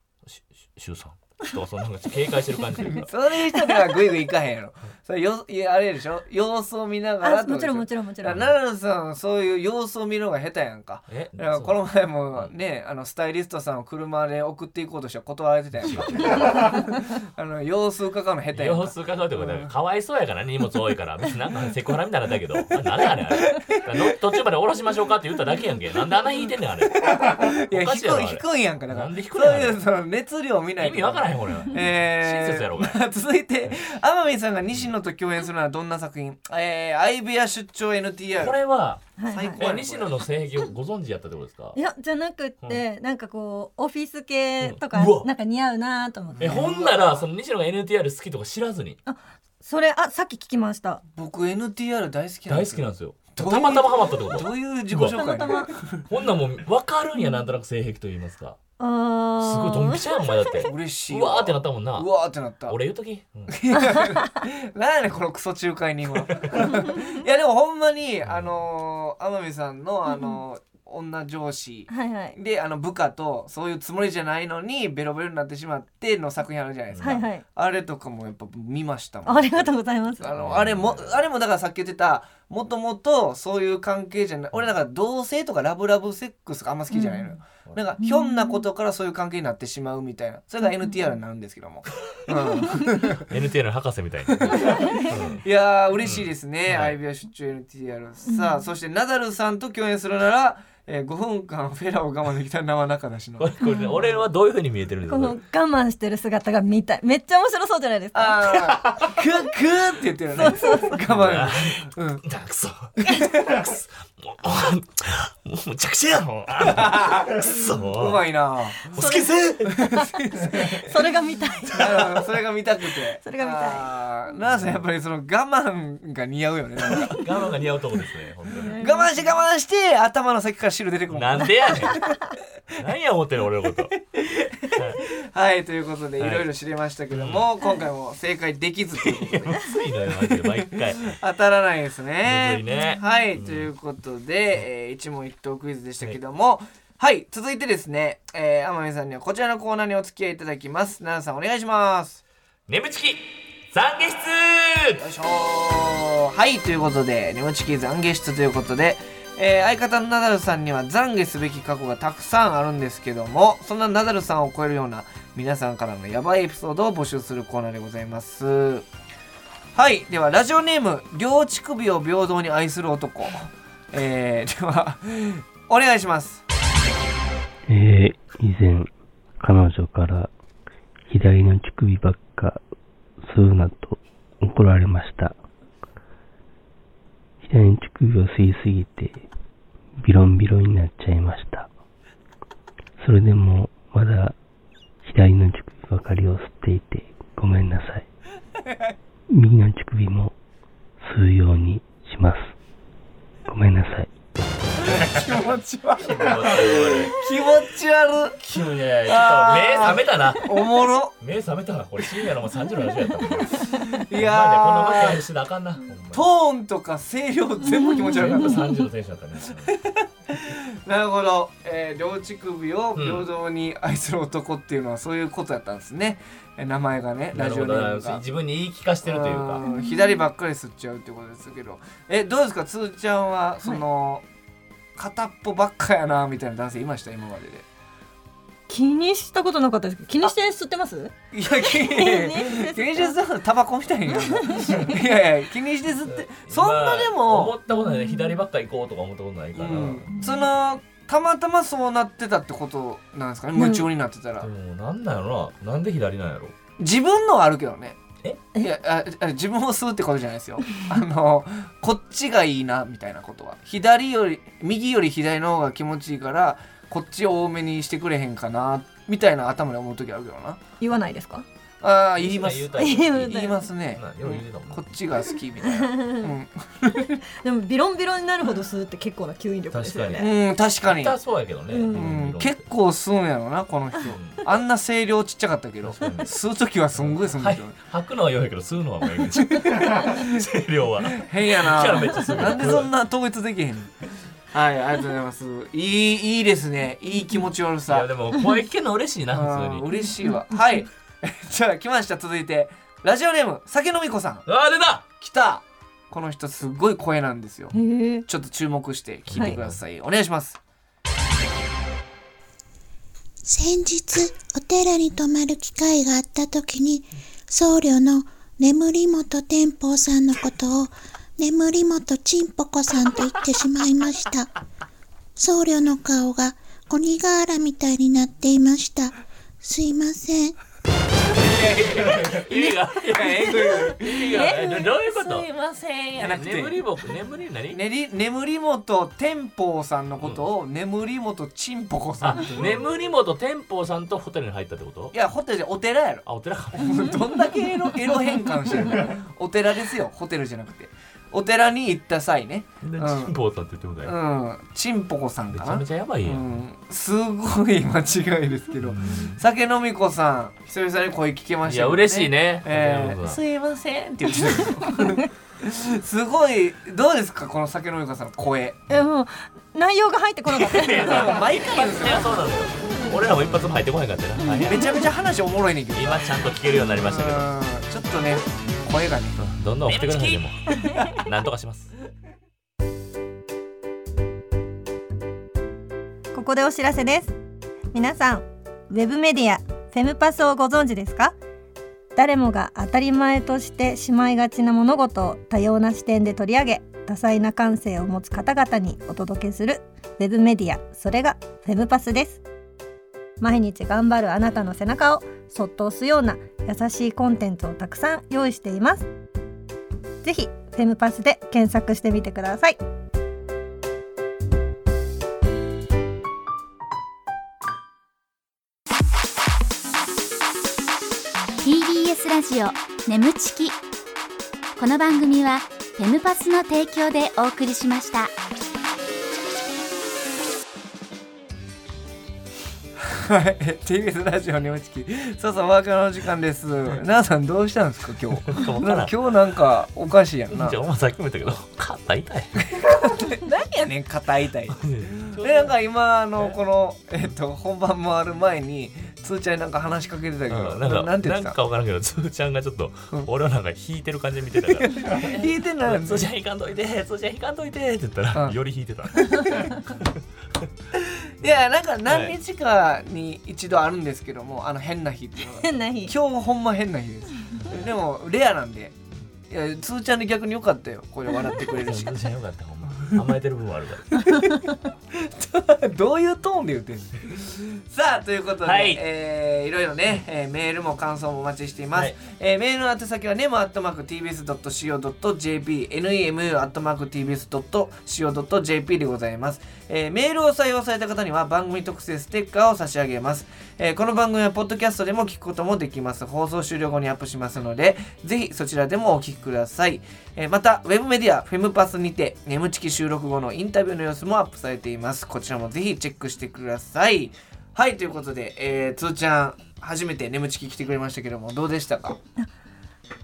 しししゅうさんとかそんな感じ警戒してる感じという かそういう人にはグイグイ行かへんやろ。それよいやあれでしょ様子を見ながらあもちろんもちろんもちろろん奈良さんそういう様子を見るのが下手やんか。えだからこの前もねあのスタイリストさんを車で送っていこうとしたら断られてたやんか。 あの様子伺うの下手やん様か。子伺うってことはかわいそうやからね荷物多いから別になんかセクハラみたいなのだけどあなんであれあれだからの途中まで降ろしましょうかって言っただけやんけなんで穴引いてんねんあれいやおか引しいやくろあれ引くんやんかだから。なんで引くんそやうろいうその熱量を見ない意と味わからへんこれはえー親切やろお前 続いて天海さんが西野と共演するのはどんな作品、えー、アイビア出張 NTR これははいはい最高え西野の性癖をご存知やったってことですかいやじゃなくって、なんかこうオフィス系とうかんうわなんか似合うなと思っえてほんならその西野が NTR 好きとか知らずにそれあさっき聞きました僕 NTR 大好きなん大で好すきよなんですよどういうたまたまハマったってことどういう自己紹介たまたまほんなんもう分かるんやなんとなく性癖と言いますかすごいあドンピシャやんお前だって嬉しいうわーってなったもんなうわーってなった俺言うとき、 うんなんやねんこのクソ仲 介人はいやでもほんまにあのー天海さんのあのー女上司はいはいであの部下とそういうつもりじゃないのにベロベロになってしまっての作品あるじゃないですか、はいはいあれとかもやっぱ見ましたもんありがとうございますあのあれもあれもだからさっき言ってたもともとそういう関係じゃない俺だから同性とかラブラブセックスがあんま好きじゃないのよ、うんなんかひょんなことからそういう関係になってしまうみたいなそれが NTR になるんですけども、うん NTR の博士みたいな、うんいやー嬉しいですね、はいアイビア出張 NTR さあ、そしてナダルさんと共演するなら、えー、5分間フェラを我慢できた生中出しの これこれね俺はどういうふうに見えてるんですこかの我慢してる姿が見たいめっちゃ面白そうじゃないですかああ、クックーって言ってるよね。我慢。うん。だくそ。くそ。もう、もう、むちゃくちゃやろ。くそ。うもまいな。う好きせ。それが見たいうんそれが見たく て。それが見たいい。なあさんやっぱりその我慢が似合うよね。なんか我慢が似合うとこですね。本当に。我慢して我慢して頭の先から汁出てくるもん。なんでやねん。何や思ってる俺のこと。はいということでいはいろいろ知れましたけども、今回も正解できずという ことでついのよマジで毎回。当たらないですむずいねはい、うんということで、えー一問一答クイズでしたけども。はい続いてですね、えー、天海さんにはこちらのコーナーにお付き合いいただきます。奈々さんお願いします。眠ちき懺悔よいしょーはいということで「ネムチキ懺悔室」ということで、えー相方のナダルさんには懺悔すべき過去がたくさんあるんですけどもそんなナダルさんを超えるような皆さんからのヤバいエピソードを募集するコーナーでございますはいではラジオネーム「両乳首を平等に愛する男」えー、ではお願いしますえー、以前、彼女から、左の乳首ばっか吸うなと怒られました。左の乳首を吸いすぎて、ビロンビロンになっちゃいました。それでも、まだ、左の乳首ばかりを吸っていて、ごめんなさい。右の乳首も吸うようにします。ごめんなさい。気持ち悪いす気持ち悪い急にねちょっと目覚めたな。おもろ目覚めたな。これ深夜のもう3時のラジオやったもん。いいやこんなことややるーしなあかんな。トーンとか声量全部気持ち悪かった全部三十の選手だったね。なるほど、えー両乳首を平等に愛する男っていうのはそういうことやったんですね、え名前がねなラるジほオネーどムが自分に言い聞かしてるというか。うん左ばっかり吸っちゃうってことですけどえどうですかつーちゃんはその、片っぽばっかやなみたいな男性いました今までで気にしたことなかったですけど気にして吸ってます いや気にして気にして吸うのタバコみたいになんかいやいや気にして吸ってそんなでまあ思も、ったことないね左ばっか行こうとか思ったことないから、うん、そのたまたまそうなってたってことなんですかね夢中になってたら、でもなんなんやろななんで左なんやろ自分のはあるけどねえいやああ自分を吸うってことじゃないですよ あのこっちがいいなみたいなことは左より右より左の方が気持ちいいからこっちを多めにしてくれへんかなみたいな頭で思う時あるけどな言わないですかああ言います 言言うたら言うたらいますねなよう言うてたもんなこっちが好きみたいな、 うんでもビロンビロンになるほど吸うって結構な吸引力ですよねうん、確かに、痛そうやけどね、うんうん、結構吸うんやろなこの人んあんな声量ちっちゃかったけど確かに吸う時はすんごい吸うんはでいしょ、吐くのは良いけど吸うのはもうやめて 声量は変やな。キャラめっちゃすごいなんでそんな統一できへんの。はい、ありがとうございます。いい、いいですね。いい気持ち悪いやさで。も声聞けるの嬉しいなあ普ー通に嬉しいわ。はい。 じゃあ、来ました。続いて。ラジオネーム、酒飲み子さん。あー出た来た。この人、すごい声なんですよ。へえちょっと注目して聞いてください。お願いします。先日お寺に泊まる機会があった時に僧侶の眠り元天保さんのことを眠り元ちんぽこさんと言ってしまいました僧侶の顔が鬼瓦みたいになっていましたすいません意味がいや、え意味がえどどういうことませんやなくて眠りぼ眠り何、ねり、眠り元天保さんのことを、眠り元ちんぽこさんあっていう。眠り元天保さんとホテルに入ったってこといや、ホテルじゃ、お寺やろ。あお寺か どんだけエロエロ変換してるのお寺ですよホテルじゃなくてお寺に行った際ねでうんチンポさんって言ってもうだよんちんぽこさんめかちゃなめちゃやばういやんんすごい間違いですけど酒飲み子さん久々に声聞けまいしたけやど嬉しいね。えー竹山さんすいませんって言ってたけど すごいどうですかこの酒飲み子さんの声えもう内容が入ってこなかった 毎回いやそうなのよ俺らも一発も入ってこないかったな、大変めちゃめちゃ話おもろいねんけど今ちゃんと聞けるようになりましたけどうんちょっとね声がねどんどん送ってくださいでもなんとかしますここでお知らせです皆さんウェブメディアフェムパスをご存知ですか誰もが当たり前としてしまいがちな物事を多様な視点で取り上げ多彩な感性を持つ方々にお届けするウェブメディアそれがフェムパスです毎日頑張るあなたの背中をそっと押すような優しいコンテンツをたくさん用意していますぜひフェムパスで検索してみてくださいラジオ眠ちきこの番組はフェムパスの提供でお送りしましたはい TBS ラジオに落ちきそうそうワーカーの時間ですなあさんどうしたんですか今日分からんなんか今日なんかおかしいやんなじゃあお前さっきも言ったけど肩痛い何やねん肩痛いでなんか今あのこの、えっと、本番回る前につーちゃんになんか話しかけてたけど、うんななんかんて言っなんてかた分からんけどつーちゃんがちょっとうん俺をなんか引いてる感じで見てたから「聞いてないつーちゃん引かんといてつーちゃん引かんといて」って言ったらうんより引い てたいやなんか何日かに一度あるんですけどもあの変な日っていうの が変な日今日ほんま変な日ですでもレアなんでいやつーちゃんで逆に良かったよこれ笑ってくれるでもつしーちゃんよかったほんま甘えてる部分はあるから どういうトーンで言ってんのさあということで、はいいえーいろいろね、えーメールも感想もお待ちしています、はいえーメールの宛先は nemo.tbs.co.jp nemu.tbs.co.jp でございます、えーメールを採用された方には番組特製ステッカーを差し上げます、えーこの番組はポッドキャストでも聞くこともできます放送終了後にアップしますのでぜひそちらでもお聞きください、えーまたウェブメディアフェムパスにて眠ちき収録後のインタビューの様子もアップされていますこちらもぜひチェックしてくださいはいということで、えー、つーちゃん初めて眠ちき来てくれましたけどもどうでしたか